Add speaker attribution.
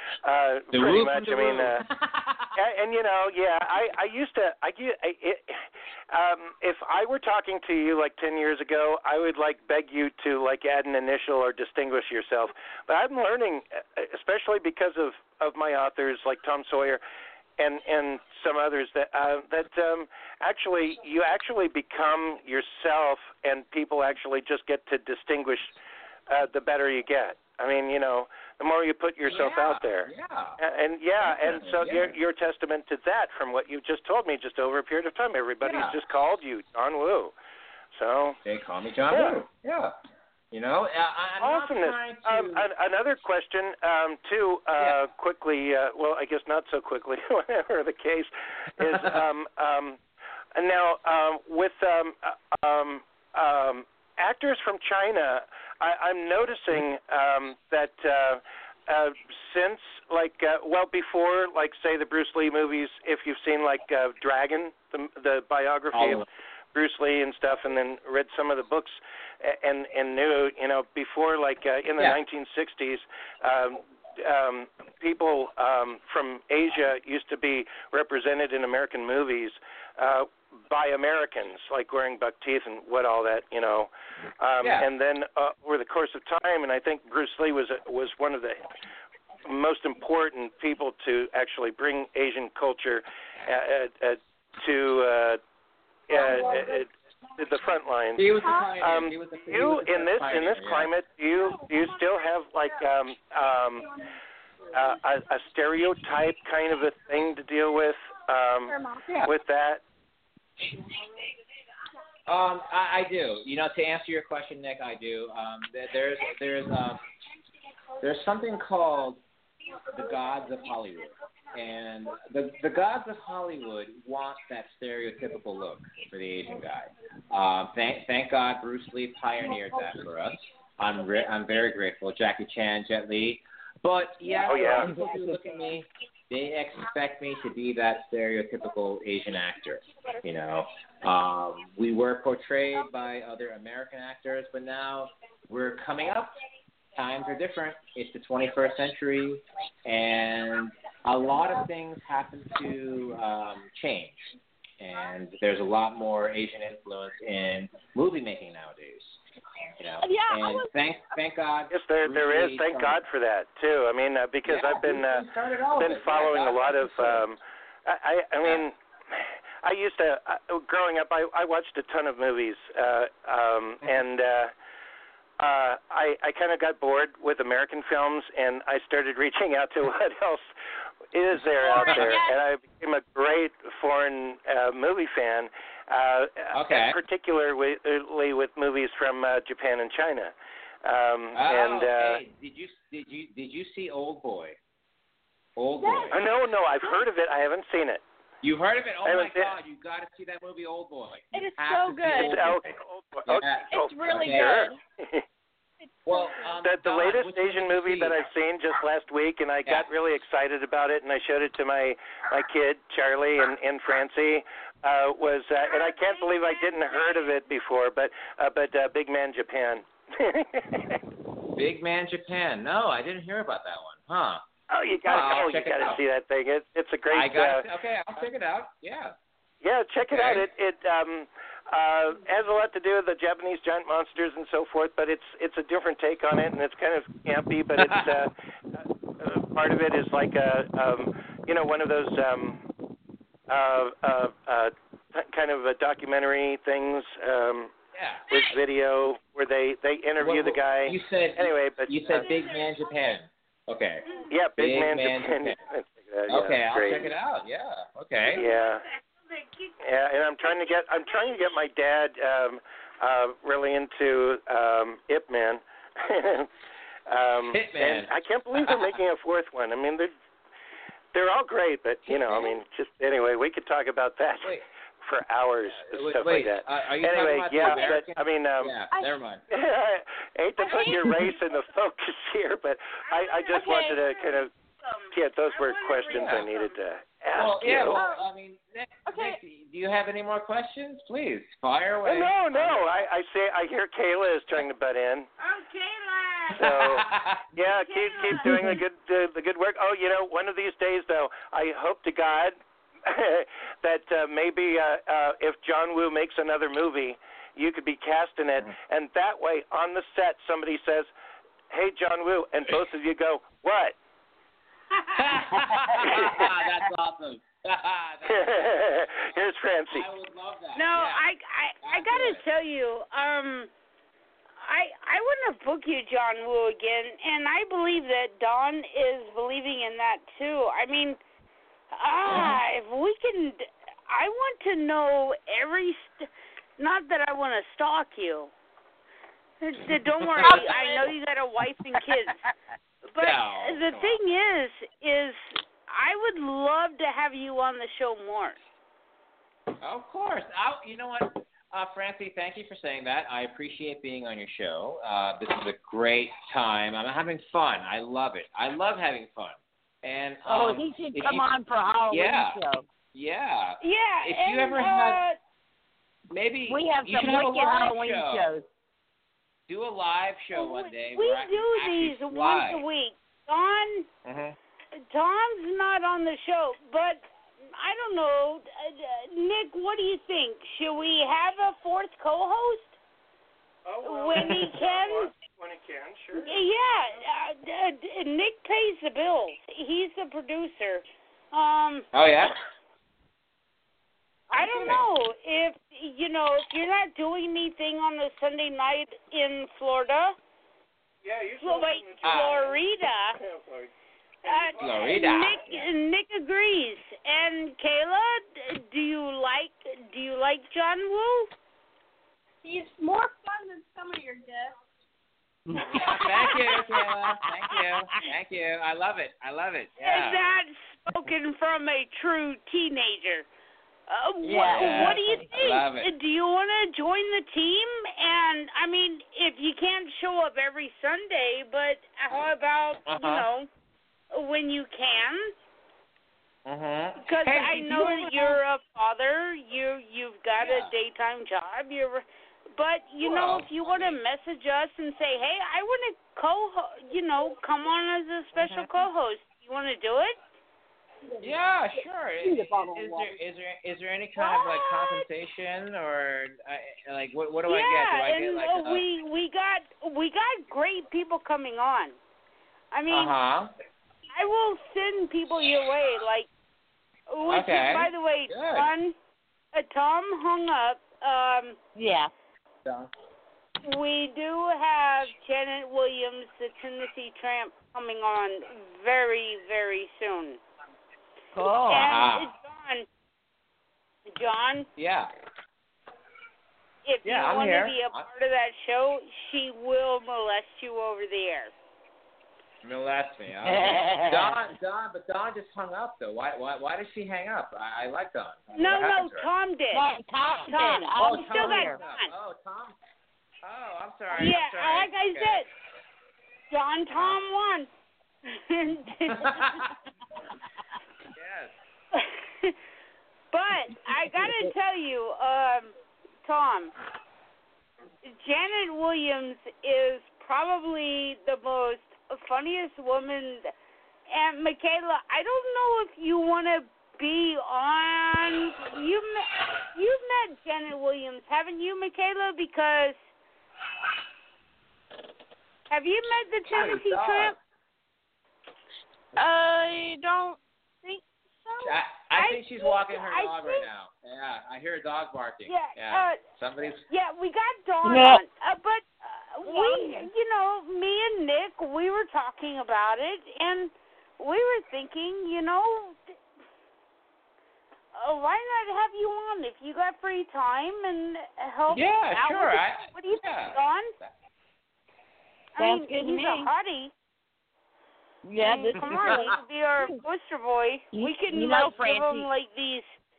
Speaker 1: Uh,
Speaker 2: The
Speaker 1: pretty
Speaker 2: woo from
Speaker 1: much.
Speaker 2: the
Speaker 1: I mean,
Speaker 2: woo.
Speaker 1: uh, and, and you know, yeah, I I used to I, u- I it, um if I were talking to you like 10 years ago, I would like beg you to like add an initial or distinguish yourself. But I'm learning uh, especially because of of my authors like Tom Sawyer and and some others that uh that um actually you actually become yourself and people actually just get to distinguish uh the better you get. I mean, you know, the more you put yourself
Speaker 2: Yeah,
Speaker 1: out there.
Speaker 2: Yeah.
Speaker 1: And, and yeah, and so
Speaker 2: Definitely,
Speaker 1: you're
Speaker 2: yeah.
Speaker 1: you're testament to that from what you just told me just over a period of time. Everybody's
Speaker 2: Yeah.
Speaker 1: just called you John Woo. So
Speaker 2: They call me John
Speaker 1: Yeah.
Speaker 2: Woo. Yeah. You know, I, I'm
Speaker 1: awesomeness.
Speaker 2: not trying to.
Speaker 1: Um, an, another question, um, too, uh,
Speaker 2: Yeah.
Speaker 1: quickly. Uh, well, I guess not so quickly. whatever the case is. Um, um, and now um, with um, uh, um, um, actors from China, I, I'm noticing um, that. Uh, uh, since like uh, well before like say the Bruce Lee movies, if you've seen like uh, Dragon, the, the biography
Speaker 2: All
Speaker 1: of
Speaker 2: of
Speaker 1: Bruce Lee and stuff, and then read some of the books a- and and knew you know before like uh, in the
Speaker 2: Yeah.
Speaker 1: 1960s. Um, um, people um, from Asia used to be represented in American movies uh, by Americans, like wearing buck teeth and what all that, you know. Um,
Speaker 2: Yeah.
Speaker 1: And then uh, over the course of time, and I think Bruce Lee was was one of the most important people to actually bring Asian culture uh, uh, uh, to uh, uh, uh, to the front line.
Speaker 2: He was the pioneer.
Speaker 1: Um,
Speaker 2: he was the, he
Speaker 1: You
Speaker 2: was the
Speaker 1: in this in
Speaker 2: pioneer,
Speaker 1: this
Speaker 2: yeah.
Speaker 1: climate, do you do you still have like um um uh, a, a stereotype kind of a thing to deal with um
Speaker 2: Yeah.
Speaker 1: with that?
Speaker 2: Um, I, I do. You know, to answer your question, Nick, I do. Um, there- there's there's um, there's something called the gods of Hollywood, and the the gods of Hollywood want that stereotypical look for the Asian guy. Um, thank thank God Bruce Lee pioneered that for us. I'm re- I'm very grateful. Jackie Chan, Jet Li, but yeah,
Speaker 1: Oh, yeah.
Speaker 2: people do look at me. They expect me to be that stereotypical Asian actor. You know, um, we were portrayed by other American actors, but now we're coming up. Times are different. It's the 21st century, and a lot of things happen to um, change. And there's a lot more Asian influence in movie making nowadays. You know,
Speaker 3: Yeah, I
Speaker 2: and
Speaker 3: was-
Speaker 2: thank thank God.
Speaker 1: Yes, there there is.
Speaker 2: Bruce Lee
Speaker 1: Thank God
Speaker 2: started-
Speaker 1: for that too. I mean, uh, because
Speaker 2: Yeah,
Speaker 1: I've been
Speaker 2: Bruce
Speaker 1: uh,
Speaker 2: Lee started all of
Speaker 1: been
Speaker 2: it. Yeah,
Speaker 1: following a
Speaker 2: God
Speaker 1: lot
Speaker 2: bless
Speaker 1: of
Speaker 2: his soul.
Speaker 1: um I I I mean I used to uh, growing up I I watched a ton of movies uh um
Speaker 2: Mm-hmm.
Speaker 1: and uh uh I I kind of got bored with American films and I started reaching out to what else is there out
Speaker 3: Foreign,
Speaker 1: there,
Speaker 3: yes.
Speaker 1: and I became a great foreign uh, movie fan. Uh,
Speaker 3: Okay.
Speaker 1: Particularly with movies from uh, Japan and China. Um,
Speaker 2: Oh,
Speaker 1: and uh,
Speaker 2: hey, did you did you did you see Old Boy? Old
Speaker 1: Yes.
Speaker 2: Boy.
Speaker 1: Oh, no, no, I've heard of it. I haven't seen it.
Speaker 2: You've heard of it? Oh
Speaker 1: I
Speaker 2: my
Speaker 1: haven't seen
Speaker 2: God! You got to see that movie, Old Boy.
Speaker 3: It is
Speaker 2: have
Speaker 3: so
Speaker 2: to see
Speaker 3: good.
Speaker 2: Old
Speaker 1: It's-
Speaker 2: Boy.
Speaker 1: oh,
Speaker 2: Yeah.
Speaker 3: It's really
Speaker 2: Sure.
Speaker 3: good.
Speaker 2: Well, um,
Speaker 1: the, the
Speaker 2: Don,
Speaker 1: latest
Speaker 2: which one
Speaker 1: Asian
Speaker 2: did you
Speaker 1: movie
Speaker 2: see?
Speaker 1: that I've seen just last week, and I
Speaker 2: Yeah.
Speaker 1: got really excited about it, and I showed it to my my kid Charlie and and Francie. Uh, was uh, and I can't believe I didn't heard of it before, but uh, but uh, Big Man Japan.
Speaker 2: Big Man Japan. No, I didn't hear about that one. Huh?
Speaker 1: oh, you got
Speaker 2: I'll
Speaker 1: to oh, you
Speaker 2: check it
Speaker 1: got to
Speaker 2: out.
Speaker 1: see that thing. It's it's a great.
Speaker 2: I got.
Speaker 1: uh,
Speaker 2: to okay, I'll check it out. Yeah.
Speaker 1: Yeah, check it
Speaker 2: Okay.
Speaker 1: out. It it um uh has a lot to do with the Japanese giant monsters and so forth, but it's it's a different take on it and it's kind of campy, but it's uh, uh part of it is like a um you know one of those um uh uh uh t- kind of a documentary things um
Speaker 2: Yeah.
Speaker 1: with video where they they interview
Speaker 2: What-
Speaker 1: the guy.
Speaker 2: You said
Speaker 1: anyway, but
Speaker 2: you said
Speaker 1: uh,
Speaker 2: Big Man Japan. Okay.
Speaker 1: yeah,
Speaker 2: Big
Speaker 1: Big, Man,
Speaker 2: Man
Speaker 1: Japan.
Speaker 2: Japan.
Speaker 1: Check it out, yeah,
Speaker 2: Okay, I'll
Speaker 1: great.
Speaker 2: check it out. Yeah. Okay.
Speaker 1: Yeah. Yeah, and I'm trying to get I'm trying to get my dad um uh really into um Ip Man. um
Speaker 2: Ip Man.
Speaker 1: and I can't believe they're making a fourth one. I mean they're they're all great, but you know, I mean just anyway, we could talk about that
Speaker 2: Wait.
Speaker 1: for hours and
Speaker 2: Wait,
Speaker 1: stuff
Speaker 2: wait,
Speaker 1: like that.
Speaker 2: uh, are you talking
Speaker 1: anyway,
Speaker 2: about the
Speaker 1: yeah,
Speaker 2: American-
Speaker 1: but I mean um
Speaker 2: Yeah. Never mind.
Speaker 1: hate to put your race in the focus here, but I, I just
Speaker 3: Okay.
Speaker 1: wanted to kind of yeah, those were questions I needed to ask
Speaker 2: Well, yeah.
Speaker 1: you.
Speaker 2: Well, I mean, Nick, Nick, do you have any more questions? Please fire
Speaker 1: Well,
Speaker 2: away.
Speaker 1: no, no. I, I say I hear Kayla is trying to butt in.
Speaker 4: I'm Kayla.
Speaker 1: So yeah, keep keep doing the good uh, the good work. Oh, you know, one of these days though, I hope to God that uh, maybe uh, uh, if John Woo makes another movie, you could be cast in it, and that way on the set somebody says, "Hey, John Woo," and both of you go, "What?"
Speaker 2: That's awesome.
Speaker 1: Here's Francie.
Speaker 4: No, I I I gotta tell you, um, I I wouldn't have booked you, John Woo, again, and I believe that Don is believing in that too. I mean,
Speaker 2: Mm-hmm.
Speaker 4: ah, if we can, I want to know every. St- not that I want to stalk you. Don't worry, I know you got a wife and kids. But
Speaker 2: No,
Speaker 4: the
Speaker 2: come on.
Speaker 4: thing is, is I would love to have you on the show more.
Speaker 2: Of course. I, you know what, uh, Francie, thank you for saying that. I appreciate being on your show. Uh, this is a great time. I'm having fun. I love it. I love having fun. And
Speaker 5: Oh,
Speaker 2: um,
Speaker 5: he should
Speaker 2: if
Speaker 5: come
Speaker 2: you-
Speaker 5: on for a Halloween
Speaker 2: Yeah.
Speaker 5: show.
Speaker 2: Yeah.
Speaker 4: Yeah.
Speaker 2: If
Speaker 4: and,
Speaker 2: you ever
Speaker 4: uh,
Speaker 2: have maybe
Speaker 5: We have
Speaker 2: you
Speaker 5: some
Speaker 2: should have a
Speaker 5: wicked
Speaker 2: live
Speaker 5: Halloween
Speaker 2: show.
Speaker 5: shows. Oh,
Speaker 2: Do a live show one day.
Speaker 4: Oh, we
Speaker 2: where I can
Speaker 4: do
Speaker 2: actually
Speaker 4: these once a
Speaker 2: fly.
Speaker 4: week. Don
Speaker 2: Mhm.
Speaker 4: Don's not on the show, but I don't know. Uh, uh, Nick, what do you think? Should we have a fourth co-host when he can?
Speaker 1: When he can, sure.
Speaker 4: Yeah, uh, uh, d- Nick pays the bills. He's the producer. Um,
Speaker 2: Oh yeah.
Speaker 4: I don't know if you know if you're not doing anything on a Sunday night in Florida.
Speaker 1: Yeah,
Speaker 4: Well, wait,
Speaker 2: uh,
Speaker 4: Florida. Uh,
Speaker 2: Florida.
Speaker 4: Nick Nick agrees. And Kayla, d- do you like do you like John Woo?
Speaker 3: He's more fun than some of your guests.
Speaker 2: Thank you, Kayla. Thank you. Thank you. I love it. I love it. Yeah.
Speaker 4: Is that spoken from a true teenager? Uh, wha-
Speaker 2: Yeah.
Speaker 4: what do you think? Uh,
Speaker 2: Love it.
Speaker 4: Do you want to join the team? And I mean, if you can't show up every Sunday, but how about you
Speaker 2: Uh-huh.
Speaker 4: know when you can?
Speaker 2: Mhm.
Speaker 4: Because
Speaker 2: Hey,
Speaker 4: I
Speaker 2: you
Speaker 4: know
Speaker 2: ever-
Speaker 4: that you're a father. You you've got a daytime job. You're, but you know
Speaker 2: Well,
Speaker 4: if you want to message us and say, hey, I want to co, you know, come on as a special
Speaker 2: Mm-hmm.
Speaker 4: co-host. You want to do it?
Speaker 2: Yeah, sure. Is, is there is there is there any kind of like compensation or uh, like what what do
Speaker 4: yeah,
Speaker 2: I get? Do I
Speaker 4: and
Speaker 2: get like
Speaker 4: uh, we we got we got great people coming on. I mean,
Speaker 2: uh huh.
Speaker 4: I will send people your way. Like, which
Speaker 2: Okay.
Speaker 4: is, by the way,
Speaker 2: Good.
Speaker 4: Tom, uh, Tom hung up. Um,
Speaker 5: Yeah.
Speaker 4: We do have Janet Williams, the Tennessee Tramp, coming on very, very soon.
Speaker 5: Cool.
Speaker 4: And it's John. John,
Speaker 2: Yeah.
Speaker 4: if
Speaker 2: Yeah,
Speaker 4: you
Speaker 2: I'm
Speaker 4: want
Speaker 2: here.
Speaker 4: to be a part of that show, she will molest you over the air.
Speaker 2: Molest me. Okay. Don, Don, but Don just hung up though. Why, why, why did she hang up? I, I like Don. I don't know
Speaker 4: No,
Speaker 2: what
Speaker 4: no,
Speaker 2: happened to her.
Speaker 4: Tom did.
Speaker 5: No, Tom
Speaker 4: Tom.
Speaker 5: did.
Speaker 4: Oh,
Speaker 5: I'm
Speaker 4: still
Speaker 5: still
Speaker 4: got
Speaker 5: here.
Speaker 4: Don.
Speaker 2: Oh, Tom. Oh, I'm sorry.
Speaker 4: Yeah,
Speaker 2: I'm sorry.
Speaker 4: like I
Speaker 2: Okay.
Speaker 4: said, John Tom won.
Speaker 2: Yes.
Speaker 4: but I gotta tell you, um, Tom, Janet Williams is probably the most funniest woman. th- And Michaela, I don't know if you want to be on. You met, you've met Janet Williams, haven't you, Michaela? Because have you met the Tennessee
Speaker 2: God.
Speaker 4: Tramp?
Speaker 3: I don't think so.
Speaker 2: I, I think she's walking her
Speaker 4: I
Speaker 2: dog right
Speaker 4: think-
Speaker 2: now. Yeah, I hear a dog barking.
Speaker 4: Yeah, uh,
Speaker 2: Somebody's.
Speaker 4: Yeah, we got Dawn
Speaker 2: No.
Speaker 4: on, uh, but uh, we, you know, me and Nick, we were talking about it, and we were thinking, you know, th- uh, why not have you on if you got free time and help
Speaker 2: Yeah,
Speaker 4: out?
Speaker 2: sure,
Speaker 4: with
Speaker 2: I-
Speaker 4: it? what do you
Speaker 2: yeah.
Speaker 4: think, Dawn? I mean,
Speaker 5: Sounds good to
Speaker 4: he's a
Speaker 5: me.
Speaker 4: hottie. I
Speaker 5: Yeah,
Speaker 4: mean,
Speaker 5: this
Speaker 4: come
Speaker 5: is
Speaker 4: on, he could be our poster boy.
Speaker 5: You-
Speaker 4: We can
Speaker 5: you know,
Speaker 4: like give
Speaker 5: Francie-
Speaker 4: him like these